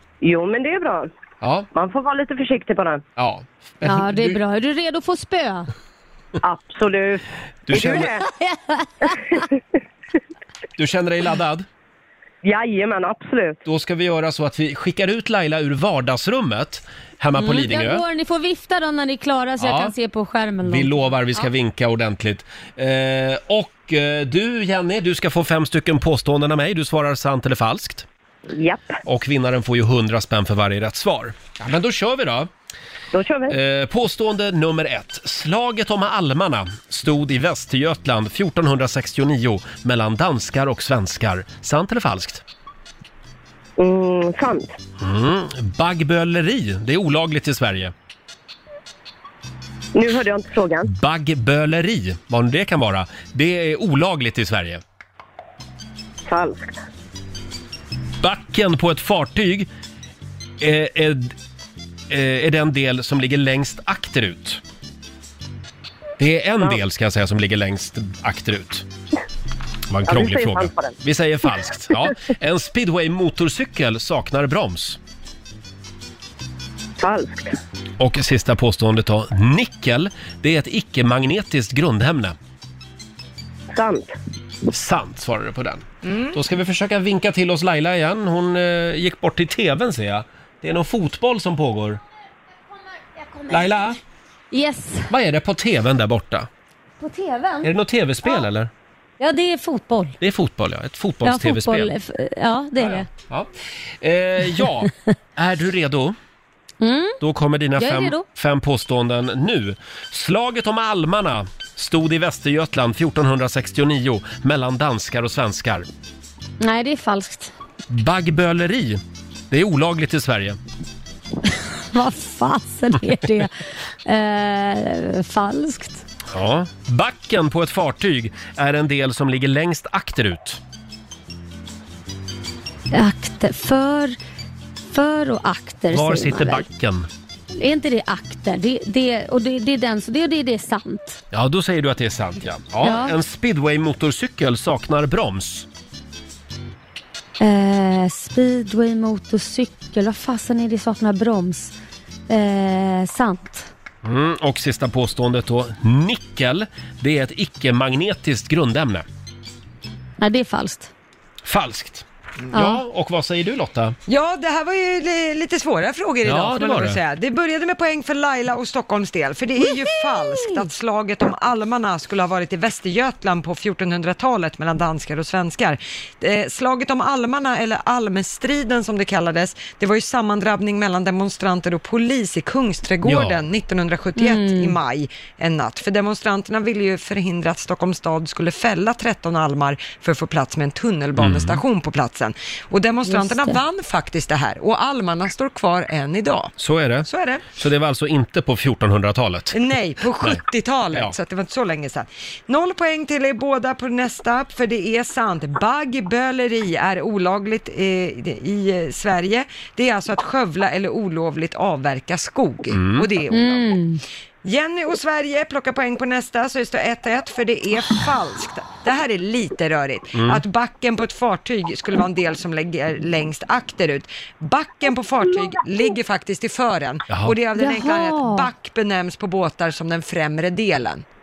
Jo, men det är bra. Ja, Man får vara lite försiktig på den. ja. Ja, det är bra. Är du redo för att spö? Absolut. Du känner, du känner dig laddad? Jajamän, absolut. Då ska vi göra så att vi skickar ut Laila ur vardagsrummet hemma Mm, på Lidingö. Mm, Jag går. Ni får vifta då när ni är klara så Ja. jag kan se på skärmen. då. Vi lovar, vi ska vinka ordentligt. Eh, och eh, du Jenny, du ska få fem stycken påståenden av mig. Du svarar sant eller falskt. Japp, Och vinnaren får ju 100 spänn för varje rätt svar. Ja, men då kör vi då. då kör vi. Eh, påstående nummer ett. Slaget om almarna stod i Västergötland 1469 mellan danskar och svenskar. Sant eller falskt? Mm, sant. Mm. Baggböleri, det är olagligt i Sverige. Nu hörde jag inte frågan. Baggböleri, vad nu det kan vara, det är olagligt i Sverige. Falskt. Backen på ett fartyg är, är, eh, är den del som ligger längst akterut. Det är en del ska jag säga som ligger längst akterut. Det var en Ja, vi krånglig säger fråga. falskt på den. Vi säger falskt. Ja. En speedway-motorcykel saknar broms. Falskt. Och sista påståendet då. Nickel, det är ett icke-magnetiskt grundämne. Sant. Sant svarade du på den. Då ska vi försöka vinka till oss Laila igen. Hon eh, gick bort till tvn ser jag. Det är någon fotboll som pågår. Laila, Yes, vad är det på tvn där borta? på Är det tvn. något tv-spel eller? Ja, det är fotboll. Det är fotboll ja, ett Ja, fotboll. fotbolls-tv-spel. F- Ja, det är det. Ja. Eh, ja, är du redo? Mm. Då kommer dina Jag är fem, redo. fem påståenden nu. Slaget om almarna stod i Västergötland 1469 mellan danskar och svenskar. Nej, det är falskt. Baggböleri, det är olagligt i Sverige. Vad fasen är det? eh, falskt. Ja. Backen på ett fartyg är en del som ligger längst akterut. Akter. För, för och Var akter säger man sitter väl? backen? Är inte det akter? Det, det, och det, det är den, så det, det, det är sant. Ja, då säger du att det är sant ja. ja, Ja. En speedway-motorcykel saknar broms. Eh, speedway, motorcykel, vad fasen är det saknar broms? Eh, sant. Mm, och sista påståendet då. Nickel, det är ett icke-magnetiskt grundämne. Nej, det är falskt. Falskt. Ja. Mm. Ja. och vad säger du Lotta? Ja, det här var ju li- lite svåra frågor idag. Ja, får det var man lov det. att Säga. Det började med poäng för Laila och Stockholms del, för det är ju falskt att slaget om almarna skulle ha varit i Västergötland på 1400-talet mellan danskar och svenskar. Eh, slaget om almarna, eller almstriden som det kallades, det var ju sammandrabbning mellan demonstranter och polis i Kungsträdgården 1971 Mm. i maj en natt. För demonstranterna ville ju förhindra att Stockholms stad skulle fälla 13 almar för att få plats med en tunnelbanestation på platsen. Och demonstranterna Mm. Just det. vann faktiskt det här och almarna står kvar än idag. Så är det. Så är det. Så det var alltså inte på 1400-talet? Nej, på Nej. 70-talet, Ja. så att det var inte så länge sedan. Noll poäng till er båda på nästa, för det är sant. Baggböleri är olagligt eh, i eh, Sverige. Det är alltså att skövla eller olovligt avverka skog, och det är olagligt. Jenny och Sverige plockar poäng på nästa så det står 1-1 för det är falskt. Det här är lite rörigt. Att backen på ett fartyg skulle vara en del som ligger längst akterut. Backen på fartyg ligger faktiskt i fören Jaha. och det är av den Jaha. enkla anledningen att back benämns på båtar som den främre delen